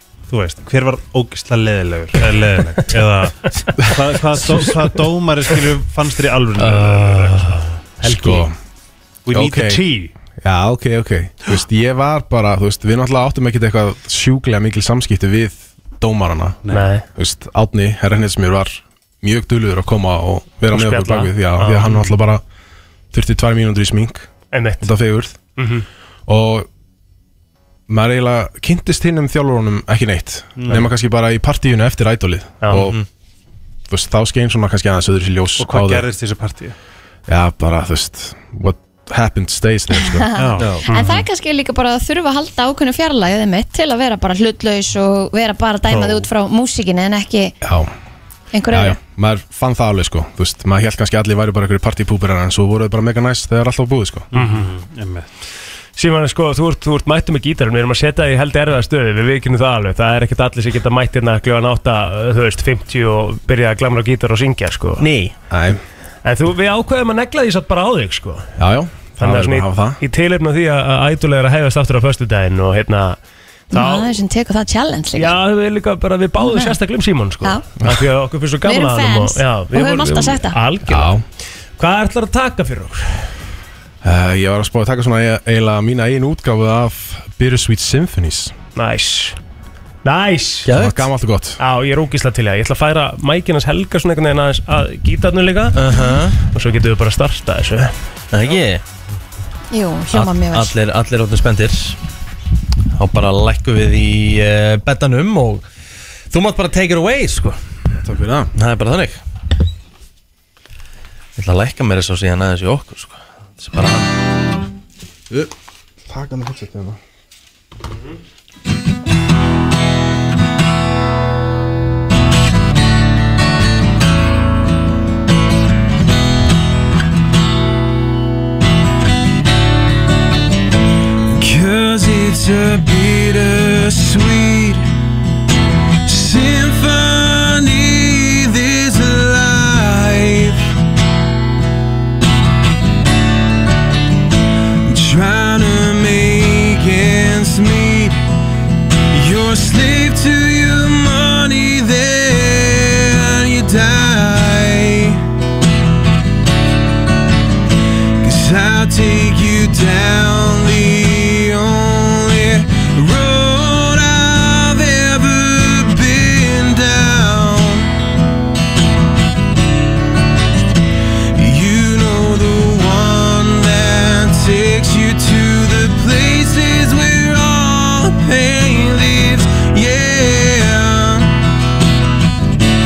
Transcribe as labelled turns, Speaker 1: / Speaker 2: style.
Speaker 1: Þú veist, hver var ógisla leðilegur Eða leðileg Eða hvað, hvað, dó, hvað dómari skilju fannst þér í alvöru
Speaker 2: Helgi
Speaker 1: We need
Speaker 2: ok.
Speaker 1: the tea
Speaker 2: Sko, Já, ok, ok Þú veist, ég var bara, þú veist, við náttúrulega áttum ekkert eitthvað sjúklega mikil samskipti við dómarana
Speaker 3: Nei
Speaker 2: Þú veist, Átni, herrennið sem mér var mjög dulur að koma og vera
Speaker 3: Og
Speaker 2: með okkur
Speaker 3: spjalla.
Speaker 2: bakvið Já, því að hann náttúrulega bara þurfti tvær mínútur í smink
Speaker 3: Einmitt
Speaker 2: út af fegurð
Speaker 1: Mhm.
Speaker 2: og maður eiginlega kynntist hinn um þjálfurunum ekki neitt nema kannski bara í partíinu eftir ædolið
Speaker 3: Já.
Speaker 2: og þú veist, þá skein svona kannski aðeins öðru sér ljós
Speaker 1: Mhm. Og hvað
Speaker 2: á þau.
Speaker 1: gerðist í þessu partíu
Speaker 2: Já, bara, þú veist, what happened stays there, sko
Speaker 1: Já,
Speaker 4: En það er kannski líka bara að þurfa að halda ákveðnu fjarlæðið mitt til að vera bara hlutlaus og vera bara að dæma þig út frá músikinni en ekki
Speaker 2: Já,
Speaker 4: einhverju
Speaker 2: já, já,
Speaker 4: öðru.
Speaker 2: maður fann það alveg sko Þú veist, maður held kannski allir væri bara einhverju partípúberar En svo voru þau bara mega næs þegar alltaf búið
Speaker 1: Mm.
Speaker 2: sko
Speaker 1: einmitt.
Speaker 3: Síman, sko, þú ert, þú ert mættum með gítarinn, við erum að setja þig í held erfiða stöðu, við vikinu það alveg, það er ekkert allir sem geta mætt hérna kljóðan átta, þú veist, 50 og byrja að glamra á gítar og syngja, sko.
Speaker 5: Nei
Speaker 2: Æ,
Speaker 3: En þú, við ákveðum að negla því satt bara á þig, sko.
Speaker 2: já, já, það
Speaker 3: Þannig að
Speaker 2: er bara að
Speaker 3: svona
Speaker 2: hafa það
Speaker 3: í, í tilefni af því að að ædulega er að hefast aftur á föstudaginn og hérna, þá...
Speaker 4: Maður sem tekur það challenge líka.
Speaker 3: Já, við líka bara, við báðum sérstaklega um Símon sko
Speaker 4: Já.
Speaker 3: Af því að okkur finnst svo
Speaker 4: Við
Speaker 3: gaman
Speaker 4: erum
Speaker 3: að honum
Speaker 4: fans og höfum
Speaker 3: vorum-
Speaker 4: alltaf sagt það.
Speaker 3: Algjörlega
Speaker 2: Já,
Speaker 3: Hvað ætlar að taka fyrir okkur?
Speaker 2: uh, ég var að spáði að taka svona eiga- eiginlega mína einu útgáfu af Bittersweet Symphonies
Speaker 3: Nice Nice
Speaker 2: Það var gamalt og gott
Speaker 3: Já, ég er ógísla til það. Ég ætla að færa mækinans helga svona einhvern veginn aðeins að gítarnu líka og svo getum við bara að starta þessu.
Speaker 5: Það ekki
Speaker 4: Jú, hljóma mjög vel.
Speaker 5: Allir, allir áttu spendir Þá bara lækku við í uh, betanum og þú mátt bara take it away sko
Speaker 2: Takk fyrir það
Speaker 5: Það er bara þannig Ég ætla að lækka mér þess að síðan aðeins í okkur sko. Það er bara
Speaker 2: Takk hann að hugsa þetta
Speaker 6: Cause it's a bittersweet symphony this life. Trying to make ends meet. You're a slave to your money, then you die. Cause I'll take you down the only road I've ever been down. You know the one that takes you to the places where all the pain lives, yeah.